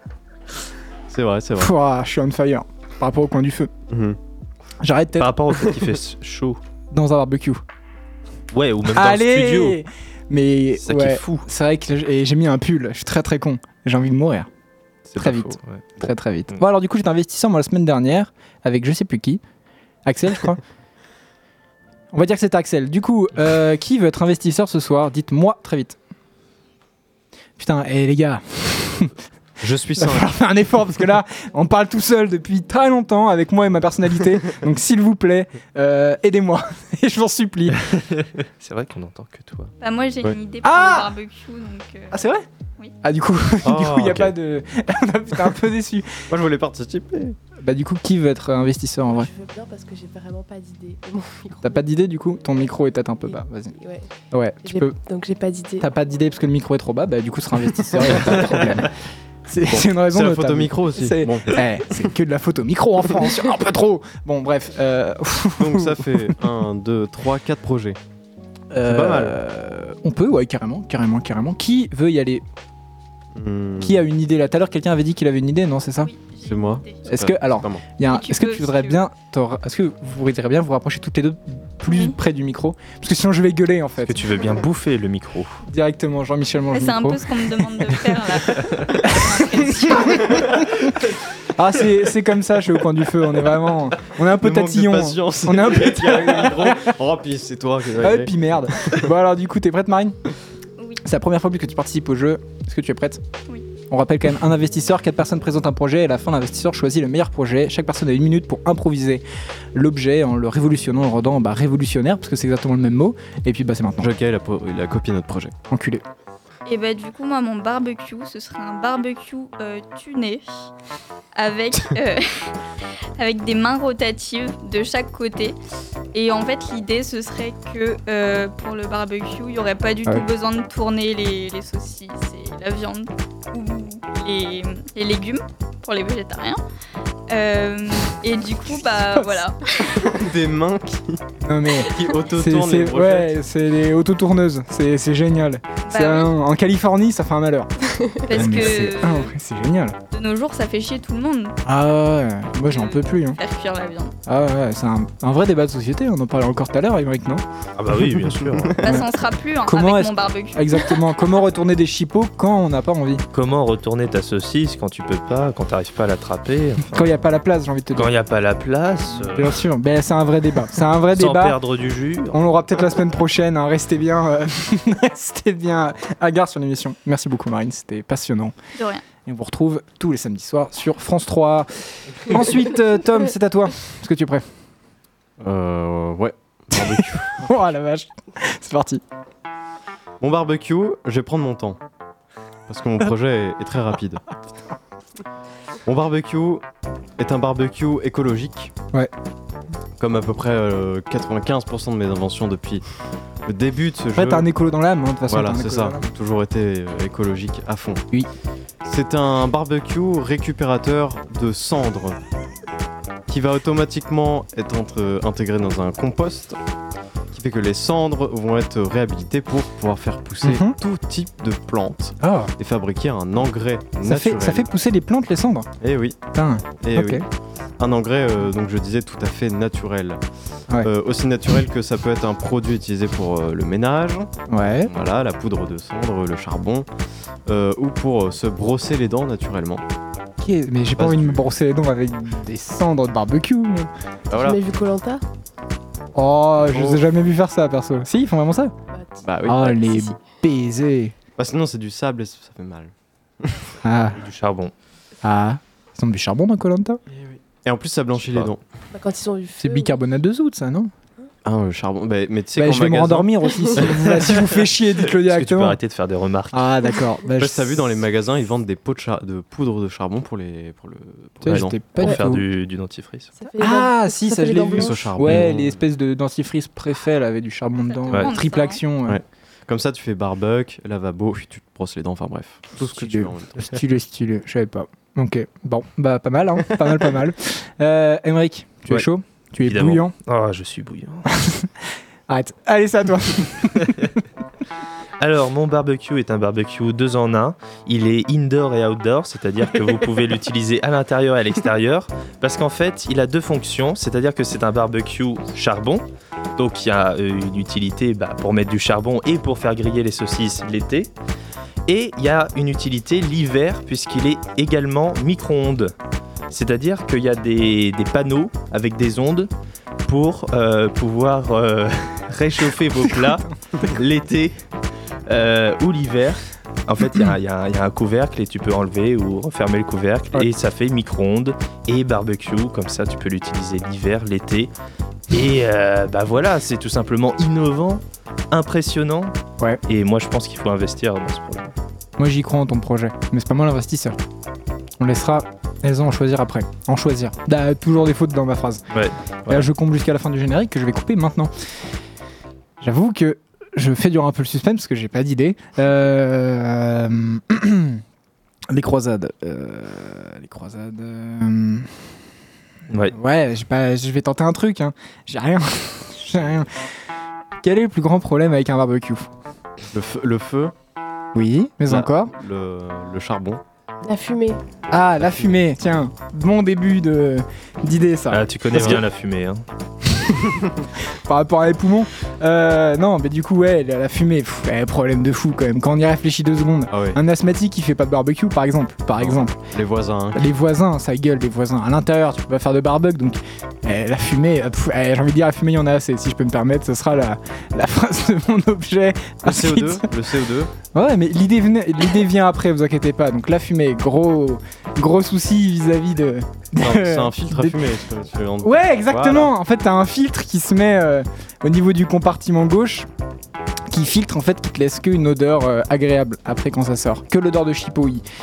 c'est vrai, c'est vrai. Pff, ah, je suis on fire. Par rapport au coin du feu. Mhm. J'arrête Par peut-être rapport au fait qu'il fait chaud. dans un barbecue. Ouais, ou même dans le studio. Allez Mais C'est ça qui est ouais, fou. c'est vrai que et j'ai mis un pull, je suis très très con. J'ai envie de mourir. C'est Très pas vite. faux, ouais. Bon. Très très vite. Mm. Bon alors du coup j'étais investisseur moi la semaine dernière avec je sais plus qui. Axel je crois. On va dire que c'était Axel. Du coup, euh, qui veut être investisseur ce soir Dites moi très vite. Putain, et les gars, Je suis il va simple. falloir faire un effort parce que là, on parle tout seul depuis très longtemps avec moi et ma personnalité. Donc s'il vous plaît, euh, aidez-moi. Et je vous supplie. C'est vrai qu'on entend que toi. Bah, moi j'ai Ouais. une idée pour Ah le barbecue donc. euh, Ah c'est vrai Oui. Ah du coup, du coup, il n'y a ok. pas de... T'es un peu déçu. Moi, je voulais participer. Bah du coup, qui veut être investisseur en vrai Je veux bien parce que j'ai vraiment pas d'idée. Mon micro- T'as pas d'idée du coup Ton micro est peut-être un peu bas, vas-y. Ouais. Ouais, tu J'ai- peux... Donc j'ai pas d'idée. T'as pas d'idée parce que le micro est trop bas, bah du coup, ce sera investisseur, y a pas de problème. C'est c'est une raison C'est la notable. photo micro aussi. C'est Bon. Eh, c'est que de la photo micro en France, un peu trop Bon bref, euh, Donc, ça fait 1, 2, 3, 4 projets. pas mal. euh, on peut, ouais, carrément, carrément, carrément. Qui veut y aller Hmm, Qui a une idée là Tout à l'heure, quelqu'un avait dit qu'il avait une idée, non C'est ça oui, j'ai c'est une moi. Euh, idée. Est-ce que, alors, pas moi. il y a un- Et tu est-ce que peux, tu si voudrais tu veux. bien, t'aurais- est-ce que vous voudriez bien vous rapprocher toutes les deux plus euh, Mhm. près du micro Parce que sinon je vais gueuler en Est-ce que fait. tu veux bien bouffer le micro Directement, Jean-Michel mange Ouais, le Ah, c'est un micro. peu ce qu'on me demande de faire là. Ah, c'est c'est comme ça, je suis au coin du feu, on est vraiment. On est un peu Le manque de tatillon. patience. On est un peu. Il y a le micro. Oh, puis c'est toi qui vas y Ah, aller. puis merde. Bon, alors, du coup, t'es prête, Marine Oui. C'est la première fois plus que tu participes au jeu. Est-ce que tu es prête Oui. On rappelle quand même un investisseur, quatre personnes présentent un projet et à la fin, l'investisseur choisit le meilleur projet. Chaque personne a une minute pour improviser l'objet en le révolutionnant, en le rendant bah, révolutionnaire, parce que c'est exactement le même mot. Et puis, bah, c'est maintenant. Joker, il a, po- il a copié notre projet. Enculé. Et bah du coup moi mon barbecue ce sera un barbecue euh, tuné avec euh, avec des mains rotatives de chaque côté et en fait l'idée ce serait que euh, pour le barbecue il y aurait pas du Ah tout ouais. besoin de tourner les, les saucisses et la viande ou les, les légumes pour les végétariens Euh, et du coup bah voilà Des mains qui, Non, mais. qui C'est auto-tournent les c'est- projets. ouais, c'est les autotourneuses, c'est c'est génial. C'est Bah oui. un- en Californie, ça fait un malheur. parce Mais que c'est- ah, c'est génial. de nos jours ça fait chier tout le monde Ah ouais, moi j'en peux plus. Hein. de faire cuire la viande Ah ouais, c'est un, un vrai débat de société, on en parlait encore tout à l'heure, Émeric, non Ah bah oui, bien sûr. Bah, ça en sera plus hein, Comment avec est-ce- mon barbecue. Exactement, comment retourner des chipots quand on n'a pas envie Comment retourner ta saucisse quand tu peux pas, quand t'arrives pas à l'attraper, enfin, Quand il n'y a pas la place, j'ai envie de te quand dire. il n'y a pas la place, euh, Bien sûr, ben, c'est un vrai débat. C'est un vrai sans débat. perdre du jus. On l'aura peut-être la semaine prochaine, hein, restez bien euh, restez bien à gare sur l'émission. Merci beaucoup Marine, c'était passionnant. De rien. Et on vous retrouve tous les samedis soirs sur France 3. Ensuite, euh, Tom, c'est à toi. Est-ce que tu es prêt Euh, ouais. Oh la vache, c'est parti. Mon barbecue, je vais prendre mon temps. Parce que mon projet est, est très rapide. Mon barbecue est un barbecue écologique. Ouais. Comme à peu près euh, 95% de mes inventions depuis le début de ce Après, jeu. t'as un écolo dans l'âme, hein, de toute façon. Voilà, t'as un c'est écolo ça. dans l'âme. Toujours été euh, écologique à fond. Oui. C'est un barbecue récupérateur de cendres qui va automatiquement être entre- euh, intégré dans un compost qui fait que les cendres vont être réhabilitées pour pouvoir faire pousser Mhm. tout type de plantes Ah, et fabriquer un engrais ça fait, naturel. ça fait pousser les plantes, les cendres. Eh oui, Putain, eh ok. oui. Un engrais, euh, donc je disais, tout à fait naturel. Ouais. Euh, aussi naturel que ça peut être un produit utilisé pour euh, le ménage, Ouais. voilà, la poudre de cendre, le charbon, euh, ou pour euh, se brosser les dents naturellement. Ok, mais j'ai pas Passe envie de me du- brosser les dents avec des cendres de barbecue. Ah, Bah voilà. Mais vu Colanta Oh, je les ai Oh. jamais vu faire ça, perso. Si, ils font vraiment ça Bah oui. Oh, Si, les si. baisers. Bah, sinon, c'est du sable et ça ça fait mal. Ah, Du charbon. ah. Ils ont du charbon dans Colanta Eh Et en plus, ça blanchit Je sais les pas. dents. Bah, quand ils ont du feu. C'est bicarbonate de soude, ça, non Ah, le charbon. Bah, mais tu sais Bah, qu'en Je vais me magasin- rendormir aussi. Si vous, si je vous fais chier, dites-le Est-ce que tu peux directement. arrêter de faire des remarques Ah, d'accord. Bah, Bah, t'as vu dans les magasins, ils vendent des pots de, char- de poudre de charbon pour les pour le pour Tu les sais, dents. j'étais pas pour du faire tout. du, du dentifrice Ça fait les dents- Ah, si, Eh ben, ça ça, fait je les l'ai dents vu. blanches. Sauce charbon. Ouais, les espèces de dentifrice préfet là, avec du charbon dedans, Ouais. triple action. euh, Ouais. Comme ça, tu fais barbecue, lavabo, puis tu te brosses les dents. Enfin bref, tout ce que tu veux. en même temps. Stylé, stylé, je savais pas. Ok, bon, bah pas mal, hein, pas mal, pas mal. Euh, Emmerich, tu es Ouais. chaud Tu es Évidemment. bouillant Ah, je suis bouillant. Arrête, allez, c'est à toi. Alors, mon barbecue est un barbecue deux en un. Il est indoor et outdoor, c'est-à-dire que vous pouvez l'utiliser à l'intérieur et à l'extérieur. Parce qu'en fait, il a deux fonctions, c'est-à-dire que c'est un barbecue charbon. Donc, il y a euh, une utilité bah, pour mettre du charbon et pour faire griller les saucisses l'été. Et il y a une utilité l'hiver, puisqu'il est également micro-ondes. C'est-à-dire qu'il y a des, des panneaux avec des ondes pour euh, pouvoir euh, réchauffer vos plats l'été euh, ou l'hiver. En fait, il y, a- il y a il y a un couvercle et tu peux enlever ou refermer le couvercle Ouais. et ça fait micro-ondes et barbecue. Comme ça, tu peux l'utiliser l'hiver, l'été. Et euh, bah voilà, c'est tout simplement innovant, impressionnant. Ouais. Et moi, je pense qu'il faut investir dans ce problème. Moi, j'y crois en ton projet, mais c'est pas moi l'investisseur. On laissera elles en choisir après. En choisir. Bah, toujours des fautes dans ma phrase. Ouais, Et Là, je comble jusqu'à la fin du générique que je vais couper maintenant. J'avoue que je fais durer un peu le suspense parce que j'ai pas d'idée. Euh, les croisades. euh, Les croisades. euh, Ouais. Ouais, j'ai pas, je vais tenter un truc. Hein. J'ai rien. j'ai rien. Quel est le plus grand problème avec un barbecue Le feu, le, feu Oui, mais Bah. encore. le, le charbon. La fumée. Ah, la fumée. Tiens, bon début de d'idée ça. Ah, tu connais Parce bien la fumée. Hein. par rapport à les poumons. Euh, non, mais du coup, ouais, la, la fumée, pff, ouais, problème de fou quand même. Quand on y réfléchit deux secondes, Ah ouais, Ah un asthmatique, il fait pas de barbecue, par exemple. Par exemple, les voisins. les voisins, ça gueule, les voisins. À l'intérieur, tu peux pas faire de barbecue, donc euh, la fumée, euh, pff, euh, j'ai envie de dire, la fumée, il y en a assez. Si je peux me permettre, ce sera la, la phrase de mon objet. Le CO2, Ensuite- le CO2. Ouais, mais l'idée venait- l'idée vient après, vous inquiétez pas. Donc la fumée, gros, gros souci vis-à-vis de. Non, de- c'est un filtre à de- fumer. c'est comme si tu le- Ouais, exactement. En fait, t'as un filtre qui se met euh, au niveau du compartiment gauche, qui filtre en fait, qui te laisse qu'une odeur euh, agréable après quand ça sort. Que l'odeur de chipot, il,